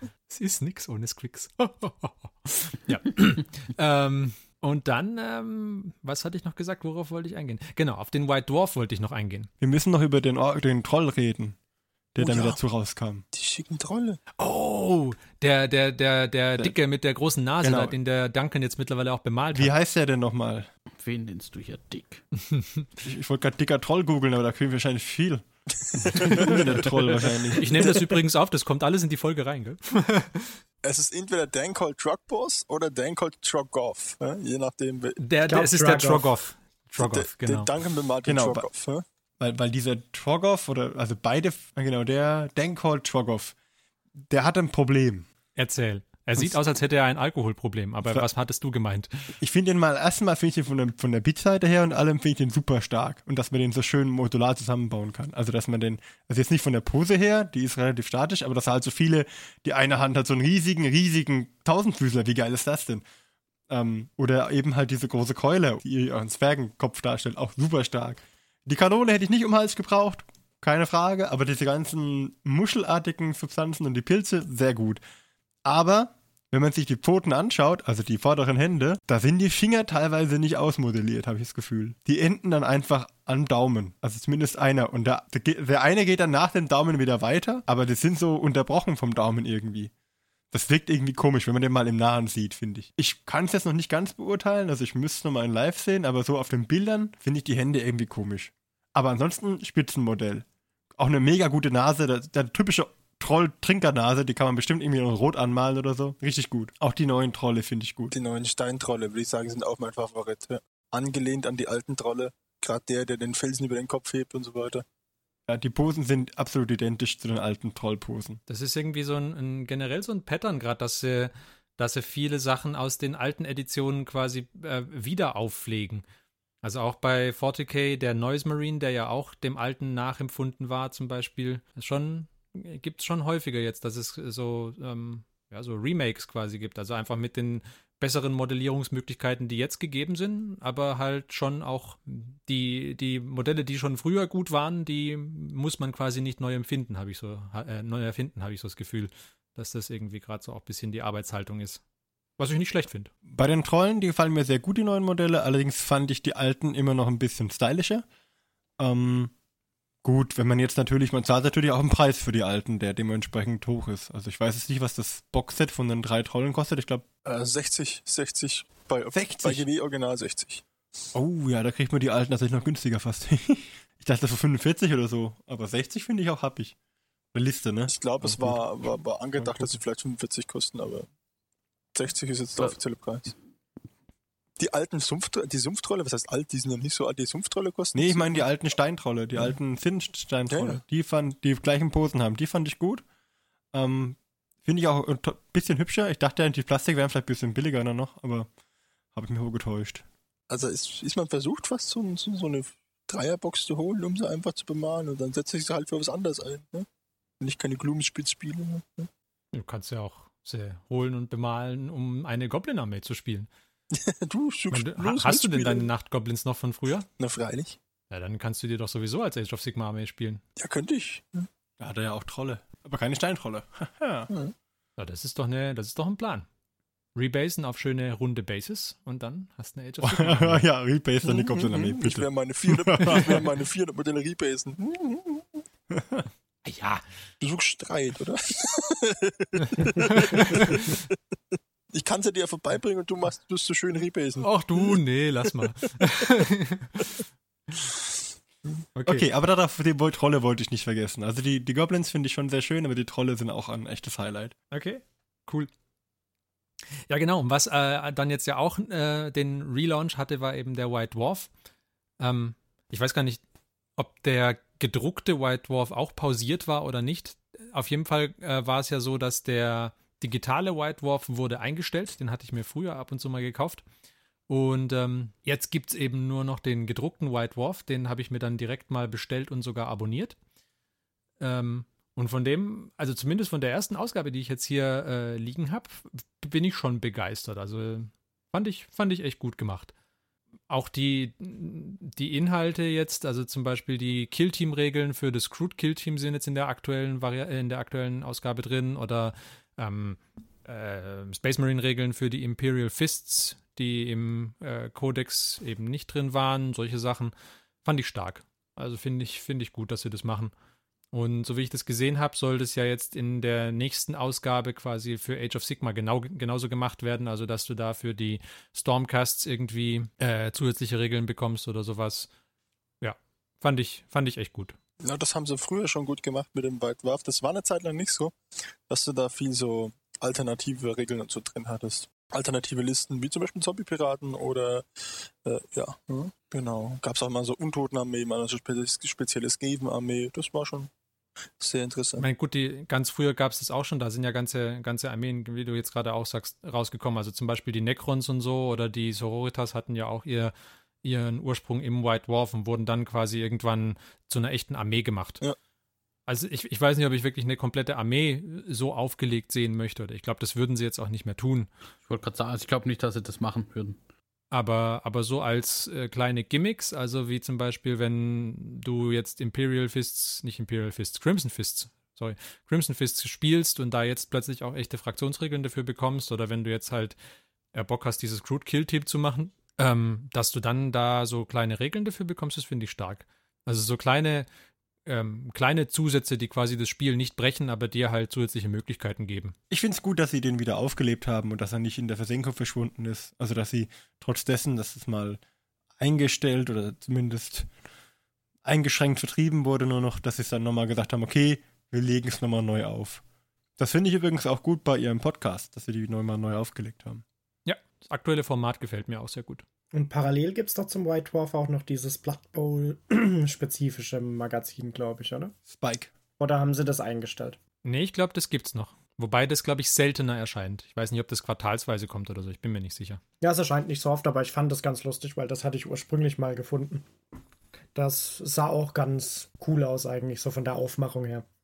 es ist nix ohne Quicks. ja. ähm, und dann, ähm, was hatte ich noch gesagt? Worauf wollte ich eingehen? Genau, auf den White Dwarf wollte ich noch eingehen. Wir müssen noch über den, den Troll reden der oh, dann ja. dazu rauskam. Die schicken Trolle. Oh, der, der, der, der Dicke mit der großen Nase, genau. den der Duncan jetzt mittlerweile auch bemalt hat. Wie heißt der denn nochmal? Wen nennst du hier dick? ich, ich wollte gerade dicker Troll googeln, aber da kriegen wir wahrscheinlich viel. Troll wahrscheinlich. Ich nehme das übrigens auf, das kommt alles in die Folge rein, gell? Es ist entweder Dan called Truckboss oder Dan called Troggoff, je nachdem. Der, der, es ist der Trogoff. Trogoff, genau. Der Duncan bemalt genau, Trogoff. Weil, weil dieser Trogoff oder also beide, genau, der Denkhold Trogoff, der hat ein Problem. Erzähl. Er sieht aus, als hätte er ein Alkoholproblem, aber was hattest du gemeint? Ich finde ihn mal, erstmal finde ich ihn von der, von der Beatseite her und allem finde ich ihn super stark und dass man den so schön modular zusammenbauen kann. Also, dass man den, also jetzt nicht von der Pose her, die ist relativ statisch, aber dass halt so viele, die eine Hand hat so einen riesigen, riesigen Tausendfüßler, wie geil ist das denn? Ähm, oder eben halt diese große Keule, die einen Zwergenkopf darstellt, auch super stark. Die Kanone hätte ich nicht um Hals gebraucht, keine Frage, aber diese ganzen muschelartigen Substanzen und die Pilze, sehr gut. Aber wenn man sich die Pfoten anschaut, also die vorderen Hände, da sind die Finger teilweise nicht ausmodelliert, habe ich das Gefühl. Die enden dann einfach am Daumen. Also zumindest einer. Und der, der eine geht dann nach dem Daumen wieder weiter, aber die sind so unterbrochen vom Daumen irgendwie. Das wirkt irgendwie komisch, wenn man den mal im Nahen sieht, finde ich. Ich kann es jetzt noch nicht ganz beurteilen, also ich müsste noch mal in Live sehen, aber so auf den Bildern finde ich die Hände irgendwie komisch. Aber ansonsten Spitzenmodell. Auch eine mega gute Nase, der, der typische Troll-Trinkernase, die kann man bestimmt irgendwie noch rot anmalen oder so. Richtig gut. Auch die neuen Trolle finde ich gut. Die neuen Steintrolle, würde ich sagen, sind auch mein Favorit. Angelehnt an die alten Trolle. Gerade der, der den Felsen über den Kopf hebt und so weiter. Ja, die Posen sind absolut identisch zu den alten Trollposen. Das ist irgendwie so ein, ein generell so ein Pattern gerade, dass sie, dass sie viele Sachen aus den alten Editionen quasi äh, wieder aufpflegen. Also auch bei 40k, der Noise Marine, der ja auch dem alten nachempfunden war, zum Beispiel, schon gibt es schon häufiger jetzt, dass es so, ähm, ja, so Remakes quasi gibt. Also einfach mit den besseren Modellierungsmöglichkeiten, die jetzt gegeben sind, aber halt schon auch die, die Modelle, die schon früher gut waren, die muss man quasi nicht neu empfinden, habe ich so, äh, neu erfinden, habe ich so das Gefühl, dass das irgendwie gerade so auch ein bisschen die Arbeitshaltung ist. Was ich nicht schlecht finde. Bei den Trollen, die gefallen mir sehr gut, die neuen Modelle, allerdings fand ich die alten immer noch ein bisschen stylischer. Ähm, Gut, wenn man jetzt natürlich, man zahlt natürlich auch einen Preis für die alten, der dementsprechend hoch ist. Also ich weiß jetzt nicht, was das Boxset von den drei Trollen kostet. Ich glaube. Äh, 60, 60 bei, 60? bei GW Original 60. Oh ja, da kriegt man die alten tatsächlich noch günstiger fast. ich dachte für 45 oder so. Aber 60 finde ich auch happig. Eine Liste, ne? Ich glaube, es war, war, war angedacht, dass sie vielleicht 45 kosten, aber 60 ist jetzt der offizielle Preis. Die alten Sumpftrolle, die Sumpftrolle, was heißt alt, die sind ja nicht so alt, die Sumpftrolle kosten. Nee, ich meine die alten Steintrolle, die ja. alten Zinnsteintrolle, ja, ja. die fand, die gleichen Posen haben, die fand ich gut. Ähm, Finde ich auch ein bisschen hübscher. Ich dachte die Plastik wären vielleicht ein bisschen billiger noch, aber habe ich mich wohl getäuscht. Also ist, ist man versucht, was so, so eine Dreierbox zu holen, um sie einfach zu bemalen und dann setze ich sie halt für was anderes ein. Ne? Wenn ich keine Blumenspitz spiele. Ne? Du kannst ja auch sie holen und bemalen, um eine Goblin-Armee zu spielen. du, meine, du hast du denn deine Nachtgoblins noch von früher? Na, freilich. Ja, dann kannst du dir doch sowieso als Age of Sigma Armee spielen. Ja, könnte ich. Ja. Da hat er ja auch Trolle. Aber keine Steintrolle. ja. ja, das ist doch eine, das ist doch ein Plan. rebasen auf schöne runde Bases und dann hast du eine Age of Sigmar. ja, Rebase deine Goblin-Armee, Ich bitte. werde meine 400, ich werde meine 400 Modelle rebasen. ja, Du suchst Streit, oder? Ich kann sie dir vorbeibringen und du machst, du so schön rebasen. ach du, nee, lass mal. Okay, aber darauf, die Trolle wollte ich nicht vergessen. Also die, die Goblins finde ich schon sehr schön, aber die Trolle sind auch ein echtes Highlight. Okay, cool. Ja, genau. Und was äh, dann jetzt ja auch äh, den Relaunch hatte, war eben der White Dwarf. Ähm, ich weiß gar nicht, ob der gedruckte White Dwarf auch pausiert war oder nicht. Auf jeden Fall äh, war es ja so, dass der digitale White Dwarf wurde eingestellt. Den hatte ich mir früher ab und zu mal gekauft. Und ähm, jetzt gibt es eben nur noch den gedruckten White Dwarf. Den habe ich mir dann direkt mal bestellt und sogar abonniert. Ähm, und von dem, also zumindest von der ersten Ausgabe, die ich jetzt hier äh, liegen habe, bin ich schon begeistert. Also fand ich, fand ich echt gut gemacht. Auch die, die Inhalte jetzt, also zum Beispiel die Kill-Team-Regeln für das Crude Kill-Team sind jetzt in der aktuellen Vari in der aktuellen Ausgabe drin oder ähm, äh, Space Marine-Regeln für die Imperial Fists, die im äh, Codex eben nicht drin waren, solche Sachen, fand ich stark. Also finde ich, finde ich gut, dass sie das machen. Und so wie ich das gesehen habe, soll das ja jetzt in der nächsten Ausgabe quasi für Age of Sigma genau, genauso gemacht werden. Also, dass du da für die Stormcasts irgendwie äh, zusätzliche Regeln bekommst oder sowas. Ja, fand ich, fand ich echt gut. Ja, das haben sie früher schon gut gemacht mit dem White Dwarf. Das war eine Zeit lang nicht so, dass du da viel so alternative Regeln und so drin hattest. Alternative Listen, wie zum Beispiel Zombie-Piraten oder äh, ja, hm, genau. Gab es auch mal so Untotenarmee, mal so spe spezielle Skaven-Armee. Das war schon sehr Ich interessant. meine, gut, die, ganz früher gab es das auch schon, da sind ja ganze, ganze Armeen, wie du jetzt gerade auch sagst, rausgekommen. Also zum Beispiel die Necrons und so oder die Sororitas hatten ja auch ihr, ihren Ursprung im White Dwarf und wurden dann quasi irgendwann zu einer echten Armee gemacht. Ja. Also ich, ich weiß nicht, ob ich wirklich eine komplette Armee so aufgelegt sehen möchte. Oder ich glaube, das würden sie jetzt auch nicht mehr tun. Ich wollte gerade sagen, also ich glaube nicht, dass sie das machen würden. Aber, aber so als äh, kleine Gimmicks, also wie zum Beispiel, wenn du jetzt Imperial Fists, nicht Imperial Fists, Crimson Fists, sorry, Crimson Fists spielst und da jetzt plötzlich auch echte Fraktionsregeln dafür bekommst, oder wenn du jetzt halt äh, Bock hast, dieses Crude Kill Team zu machen, ähm, dass du dann da so kleine Regeln dafür bekommst, das finde ich stark. Also so kleine, ähm, kleine Zusätze, die quasi das Spiel nicht brechen, aber dir halt zusätzliche Möglichkeiten geben. Ich finde es gut, dass sie den wieder aufgelebt haben und dass er nicht in der Versenkung verschwunden ist. Also, dass sie trotz dessen, dass es mal eingestellt oder zumindest eingeschränkt vertrieben wurde, nur noch, dass sie es dann nochmal gesagt haben, okay, wir legen es nochmal neu auf. Das finde ich übrigens auch gut bei ihrem Podcast, dass sie die neu mal neu aufgelegt haben. Das aktuelle Format gefällt mir auch sehr gut. Und parallel gibt es doch zum White Dwarf auch noch dieses Blood Bowl-spezifische Magazin, glaube ich, oder? Spike. Oder haben sie das eingestellt? Nee, ich glaube, das gibt's noch. Wobei das, glaube ich, seltener erscheint. Ich weiß nicht, ob das quartalsweise kommt oder so. Ich bin mir nicht sicher. Ja, es erscheint nicht so oft, aber ich fand das ganz lustig, weil das hatte ich ursprünglich mal gefunden. Das sah auch ganz cool aus eigentlich, so von der Aufmachung her.